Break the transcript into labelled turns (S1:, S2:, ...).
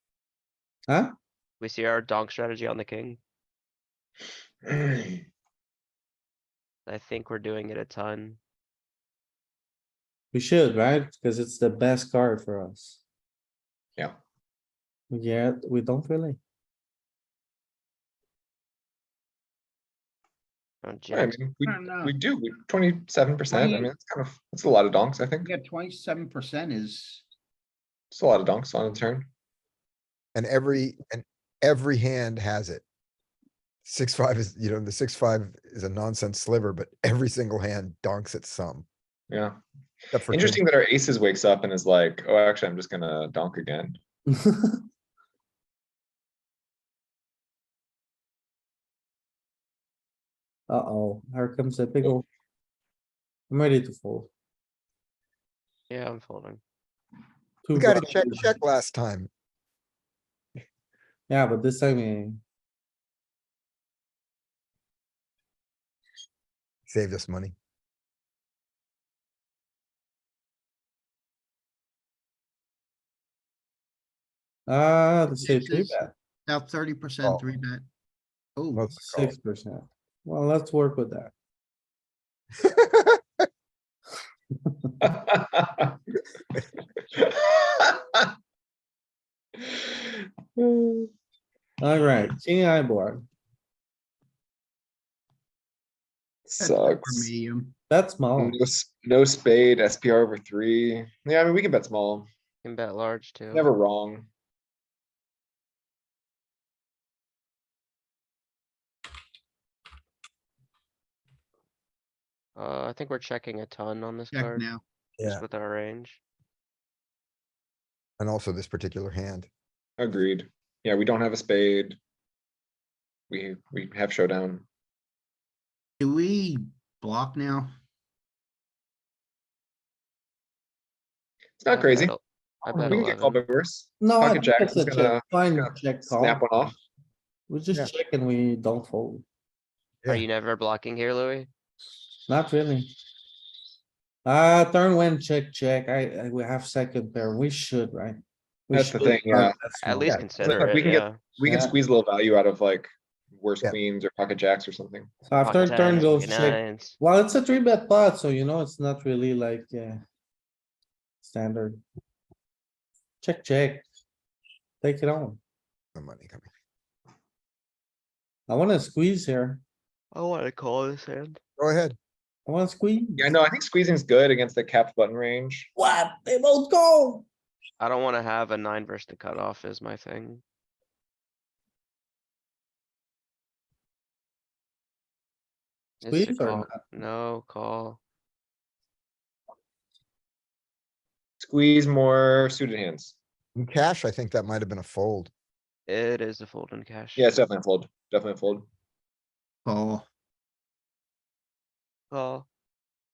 S1: Huh?
S2: We see our donk strategy on the king. I think we're doing it a ton.
S3: We should, right? Because it's the best card for us.
S1: Yeah.
S3: Yeah, we don't really.
S1: I
S2: Oh, jacks.
S1: mean, we,
S4: don't know.
S1: we do, twenty-seven percent. I
S4: Twenty-
S1: mean, it's kind of, it's a lot of donks, I think.
S4: Yeah, twenty-seven percent is,
S1: It's a lot of donks on a turn.
S5: And every, and every hand has it. Six, five is, you know, the six, five is a nonsense sliver, but every single hand donks at some.
S1: Yeah.
S5: except for king.
S1: Interesting that our aces wakes up and is like, oh, actually, I'm just gonna donk again.
S3: Uh-oh, here comes a big ol'. I'm ready to fold.
S2: Yeah, I'm folding.
S3: Two
S5: We got a
S3: broad-
S5: check, check last time.
S3: Yeah, but this time, eh,
S5: Saved us money.
S3: ah, the safe three
S4: Sixes.
S3: bet,
S4: now thirty
S5: Oh.
S4: percent three bet. Oh,
S5: Let's go.
S3: six percent. Well, let's work with that. Alright, king eye board.
S4: that's good for
S1: Sucks.
S4: medium.
S3: That's small.
S1: No s- No spade, SPR over three. Yeah, I mean, we can bet small,
S2: Can bet large too.
S1: never wrong.
S2: Uh, I think we're checking a ton on this
S4: Check
S2: card,
S4: now.
S5: Yeah.
S2: just with our range.
S5: And also this particular hand.
S1: Agreed. Yeah, we don't have a spade. We, we have showdown.
S4: Do we block now?
S1: It's not
S2: I bet
S1: crazy.
S2: el- I
S3: Oh,
S1: We
S2: bet
S1: can get called by
S2: eleven.
S1: worse.
S3: No, I
S1: Pocket
S3: think
S1: jacks
S3: it's
S1: is
S3: a
S1: gonna-
S3: check, fine
S1: gonna
S3: check call.
S1: Snap one off.
S3: We
S5: Yeah.
S3: just check and we don't fold.
S2: Are
S5: Yeah.
S2: you never blocking here, Louis?
S3: Not really. Uh, turn one, check, check. I, I, we have second pair. We should, right? We
S1: That's the
S3: should
S1: thing,
S3: start
S1: yeah.
S3: that small.
S2: At least
S5: like
S2: consider
S1: we
S2: it,
S1: can get-
S2: yeah.
S1: We can
S3: Yeah.
S1: squeeze a little value out of like worse
S5: Yeah.
S1: queens or pocket jacks or something.
S3: So after
S2: Pocket
S3: turn
S2: tens,
S3: goes
S2: pocket
S3: check.
S2: nines.
S3: Well, it's a three bet pot, so you know, it's not really like, uh. Standard. Check, check. Take it on.
S5: No money coming.
S3: I wanna squeeze here.
S2: I wanna call this hand.
S5: Go ahead.
S3: I wanna squeeze.
S1: Yeah, no, I think squeezing's good against the capped button range.
S3: What? They both go.
S2: I don't wanna have a nine versus the cutoff is my thing. It's a
S3: Squeeze or
S2: call.
S3: not?
S2: No call.
S1: Squeeze more suited hands.
S5: In cash, I think that might have been a fold.
S2: It is a fold in cash.
S1: Yeah, it's definitely a fold, definitely a fold.
S4: Oh,
S2: Call.